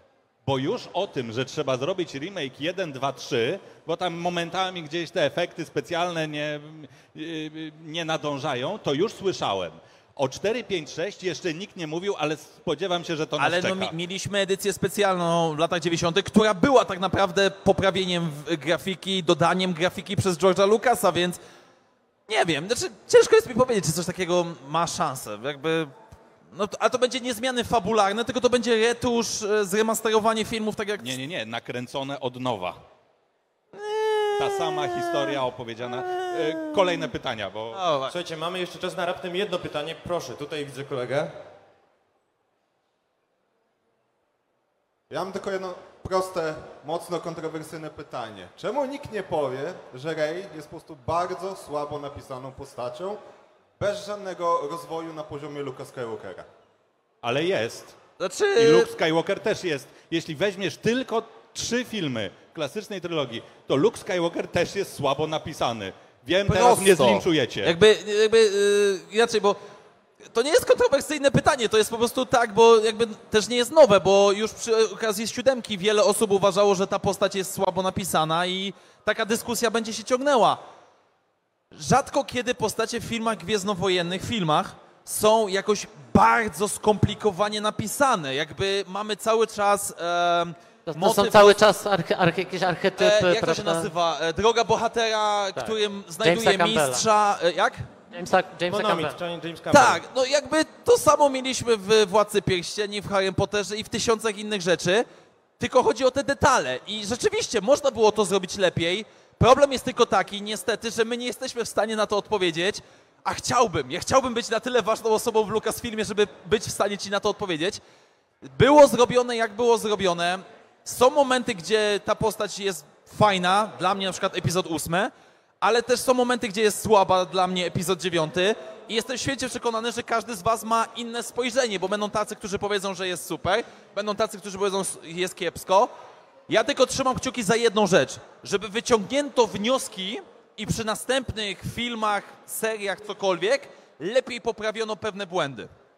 Bo już o tym, że trzeba zrobić remake 1, 2, 3, bo tam momentami gdzieś te efekty specjalne nie, yy, nie nadążają, to już słyszałem. O 4, 5, 6 jeszcze nikt nie mówił, ale spodziewam się, że to nas Ale no, mi, mieliśmy edycję specjalną w latach 90., która była tak naprawdę poprawieniem grafiki, dodaniem grafiki przez George'a Lucasa, więc nie wiem, znaczy ciężko jest mi powiedzieć, czy coś takiego ma szansę. Jakby, no, a to będzie nie zmiany fabularne, tylko to będzie retusz, e, zremasterowanie filmów, tak jak... Nie, nie, nie, nakręcone od nowa. Ta sama historia opowiedziana. E, Kolejne pytania, bo. Słuchajcie, mamy jeszcze czas na raptem jedno pytanie. Proszę, tutaj widzę kolegę. Ja mam tylko jedno proste, mocno kontrowersyjne pytanie. Czemu nikt nie powie, że Rey jest po prostu bardzo słabo napisaną postacią, bez żadnego rozwoju na poziomie Luka Skywalkera? ale jest. Znaczy, I Luke Skywalker też jest. Jeśli weźmiesz tylko trzy filmy klasycznej trylogii, to Luke Skywalker też jest słabo napisany. Wiem, teraz prosto. mnie zlinczujecie. Jakby, jakby yy, inaczej, bo to nie jest kontrowersyjne pytanie, to jest po prostu tak, bo jakby też nie jest nowe, bo już przy okazji siódemki wiele osób uważało, że ta postać jest słabo napisana i taka dyskusja będzie się ciągnęła. Rzadko kiedy postacie w filmach gwiezdnowojennych, filmach, są jakoś bardzo skomplikowanie napisane. Jakby mamy cały czas To, to są cały czas arche, arche, jakieś archetypy, E, jak to się prawda? nazywa? E, droga bohatera, którym znajduje mistrza. E, jak? Jamesa, Jamesa Monomit. James Campbell. Tak, no jakby to samo mieliśmy w Władcy Pierścieni, w Harry Potterze i w tysiącach innych rzeczy, tylko chodzi o te detale. I rzeczywiście można było to zrobić lepiej. Problem jest tylko taki, niestety, że my nie jesteśmy w stanie na to odpowiedzieć, a chciałbym, ja chciałbym być na tyle ważną osobą w Lucasfilmie, żeby być w stanie ci na to odpowiedzieć. Było zrobione jak było zrobione. Są momenty, gdzie ta postać jest fajna, dla mnie na przykład epizod ósmy, ale też są momenty, gdzie jest słaba, dla mnie epizod dziewiąty. I jestem święcie przekonany, że każdy z was ma inne spojrzenie, bo będą tacy, którzy powiedzą, że jest super, będą tacy, którzy powiedzą, że jest kiepsko. Ja tylko trzymam kciuki za jedną rzecz, żeby wyciągnięto wnioski i przy następnych filmach, seriach, cokolwiek, lepiej poprawiono pewne błędy.